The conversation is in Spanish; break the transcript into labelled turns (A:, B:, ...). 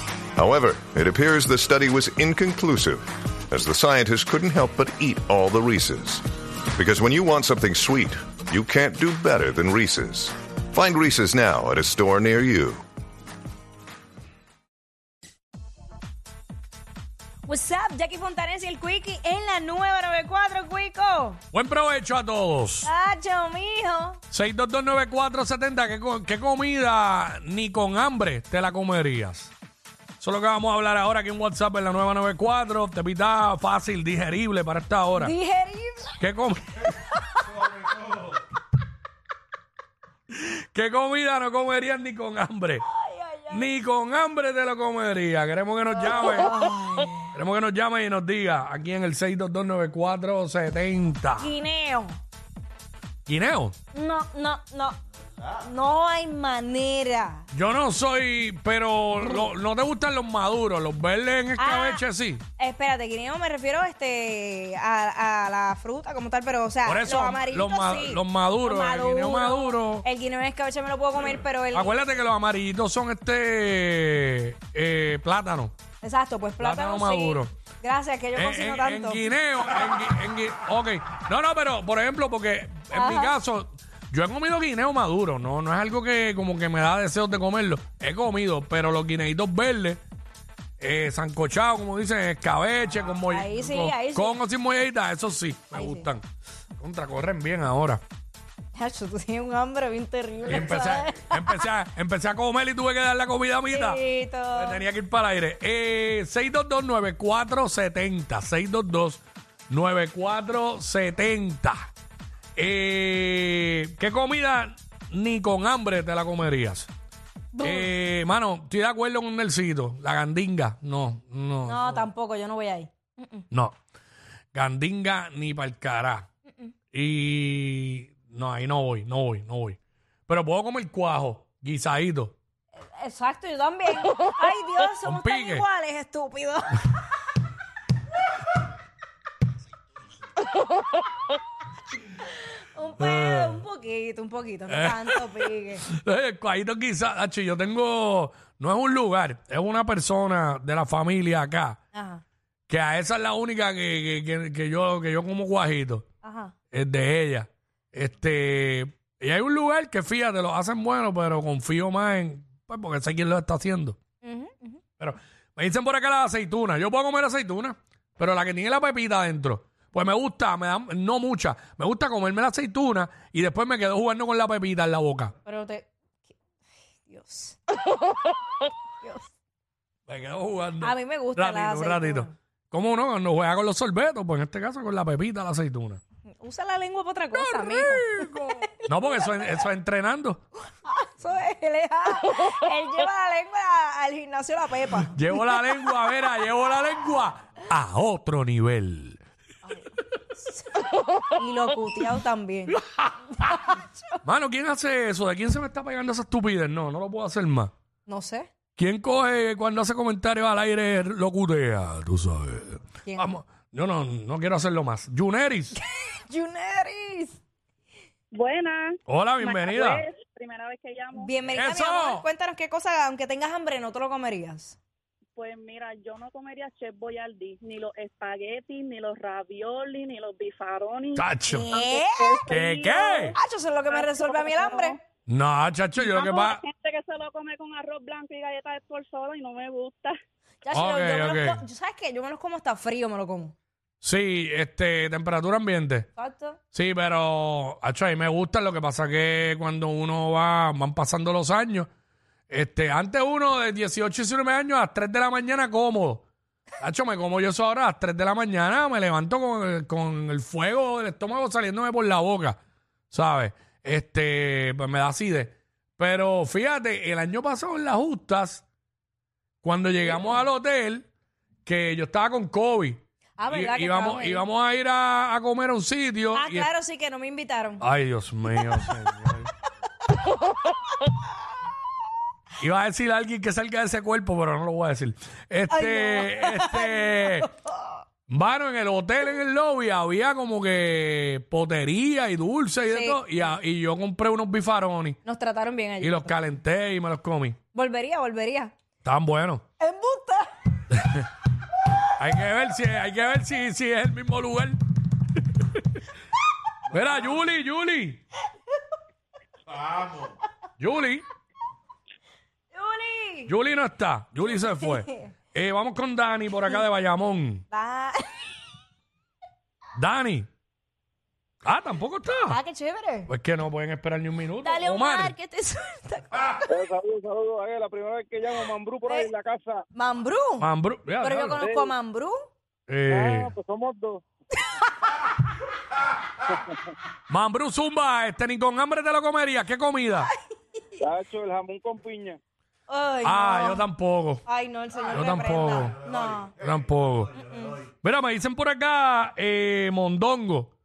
A: However, it appears the study was inconclusive, as the scientists couldn't help but eat all the Reese's. Because when you want something sweet, you can't do better than Reese's. Find Reese's now at a store near you.
B: What's up, Jackie Fontanes y el Quickie en la nueva 94, Quico.
C: Buen provecho a todos.
B: Hacho, mijo.
C: 6229470, ¿qué, co- ¿qué comida ni con hambre te la comerías? Eso es lo que vamos a hablar ahora aquí en WhatsApp en la 994. Te pita fácil, digerible para esta hora.
B: Digerible.
C: ¿Qué comida? ¿Qué comida no comerías ni con hambre? Ni con hambre te lo comería. Queremos que nos llame. Queremos que nos llame y nos diga aquí en el 6229470.
B: Guineo.
C: Guineo.
B: No, no, no. No hay manera.
C: Yo no soy, pero lo- no te gustan los maduros, los verdes
B: Ah.
C: en escabeche, sí.
B: Espérate, guineo me refiero este, a, a la fruta como tal, pero o sea,
C: Por eso,
B: los amarillitos
C: los ma-
B: sí.
C: los maduros,
B: Los
C: el guineo maduro.
B: El guineo en escabeche me lo puedo comer, pero el...
C: Acuérdate que los amarillitos son este eh, plátano.
B: Exacto, pues plátano,
C: Plátano
B: sí.
C: maduro.
B: Gracias, que yo
C: En,
B: cocino
C: en-
B: tanto.
C: en guineo, en, gui- en gui- ok. No, no, pero por ejemplo, porque en mi caso, yo he comido guineo maduro, no, no es algo que como que me da deseos de comerlo. He comido, pero los guineitos verdes, eh, sancochados, como dicen, escabeche, con molle-
B: Ahí sí,
C: con,
B: ahí sí.
C: con o sin mollejitas, eso sí, me
B: Ahí sí.
C: gustan. Contra, corren bien ahora.
B: Hacho, tú tienes un hambre bien
C: Y
B: terrible.
C: empecé,
B: ¿sabes?
C: empecé, a- empecé a comer y tuve que dar la comida a mitad.
B: Chiquito.
C: Me tenía que ir para el aire. Eh, 622-9470. 622-9470. Eh, ¿Qué comida ni con hambre te la comerías? Eh, mano, estoy de acuerdo con Nelsito. La gandinga, no, no, no.
B: No, tampoco, yo no voy ahí.
C: Gandinga ni para el cará. Y no, ahí no voy, no voy, no voy. Pero puedo comer cuajo, guisadito.
B: Exacto, yo también. Ay, Dios, somos
C: Un
B: tan
C: pique.
B: iguales, estúpido. un pe- un poquito, un poquito, no tanto pique.
C: Eh, Cuajito quizás, Hacho, yo tengo, no es un lugar, es una persona de la familia acá,
B: Ajá,
C: que a esa es la única que, que- que- que yo, que yo como cuajito,
B: ajá.
C: es de ella. Este, y hay un lugar que fíjate, lo hacen bueno, pero confío más en, pues porque sé quién lo está haciendo.
B: Ujú, ujú.
C: Pero me dicen por acá la aceituna. Yo puedo comer aceituna, pero la que tiene la pepita adentro. Pues me gusta, me da, no mucha. Me gusta comerme la aceituna y después me quedo jugando con la pepita en la boca.
B: Pero te. ¿qué? Ay, Dios. Dios.
C: Me quedo jugando.
B: A mí me gusta
C: ratito,
B: la
C: un
B: aceituna.
C: ratito. ¿Cómo no? Cuando juega con los sorbetos, pues en este caso con la pepita, la aceituna.
B: Usa la lengua para otra cosa, amigo.
C: No, porque eso, es- eso es entrenando.
B: Eso es, él, es- él lleva la lengua a- al gimnasio La Pepa.
C: Llevo la lengua, Vera, llevo la lengua a otro nivel.
B: Y lo cuteado también.
C: Mano, ¿quién hace eso? ¿De quién se me está pegando esa estupidez? No, no lo puedo hacer más.
B: No sé.
C: ¿Quién coge cuando hace comentarios al aire lo cutea? Tú sabes.
B: ¿Quién?
C: Vamos. Yo no, no quiero hacerlo más. Juneris.
B: Juneris.
D: Buenas.
C: Hola, bienvenida.
D: Mayagüez, Pues, primera vez que llamo.
B: Bienvenida, mi
C: ¡Eso!
B: amor. Cuéntanos qué cosa, aunque tengas hambre, no te lo comerías.
D: Pues mira, yo no comería Chef Boyardee, ni los espaguetis, ni los ravioli, ni los bifaroni.
C: Chacho.
B: ¿Qué?
C: ¿Qué qué?
B: Hacho, eso es Ah, lo que me resuelve a mí el hambre.
C: No, chacho, yo lo que
D: Hay
C: pasa.
D: gente que se lo come con arroz blanco y galletas de por solo y no me gusta.
B: Chacho, yo- yo,
C: Ok,
B: me los
C: ok.
B: co- yo- ¿Sabes qué? Yo me los como hasta frío, me lo como.
C: Sí, este, temperatura ambiente.
B: Exacto.
C: Sí, pero acho, a mí me gusta. Lo que pasa que cuando uno va, van pasando los años, este, antes uno de 18 y 19 años a las 3 de la mañana cómodo. Acho, me como yo eso ahora a las 3 de la mañana, me levanto con el, con el fuego del estómago saliéndome por la boca, ¿sabes? Este, pues me da acidez. Pero fíjate, el año pasado en las justas, cuando llegamos al hotel, que yo estaba con COVID,
B: Ah,
C: y-
B: ¿verdad? que
C: íbamos,
B: estaba ahí?
C: íbamos a ir a, a comer a un sitio.
B: Ah,
C: y- Ah.
B: claro, sí, que no me invitaron.
C: Ay, Dios mío, señor. Iba a decir a alguien que salga de ese cuerpo, pero no lo voy a decir. Este, este. Mano, en el hotel, en el lobby, había como que potería y dulce y de
B: Sí.
C: todo. Y, a- y yo compré unos bifarones
B: Nos trataron bien allí.
C: y los calenté y me los comí.
B: Volvería, volvería.
C: Estaban buenos.
B: ¡Embusta!
C: Hay que ver si, hay que ver si, si es el mismo lugar. Mira, Yuli, Yuli. Vamos. Yuli.
B: ¡Juli!
C: Yuli no está. Yuli se fue. Eh, vamos con Dani por acá de Bayamón.
B: Va.
C: Dani. Ah, tampoco está.
B: ¡Ah, qué chévere!
C: Pues que no pueden esperar ni un minuto.
B: Dale, Omar,
C: Omar. Ah.
B: que te suelta.
E: Eh, Saludos, saludos. Es la primera vez que llamo a Mambrú por ahí en la casa.
B: Eh, Mambrú.
C: Mambrú. Ya,
B: Pero yo
C: claro.
B: conozco a Mambrú.
C: Eh,
E: Ah, pues somos dos.
C: Mambrú Zumba, este ni con hambre te lo comerías. ¿Qué comida?
E: Tacho, el jamón con piña.
B: Ay,
C: Ah,
B: no.
C: yo tampoco.
B: Ay, no, el señor
C: Ah, Yo
B: me
C: tampoco.
B: prenda. No,
C: Yo tampoco. Mira, me dicen por acá eh, Mondongo.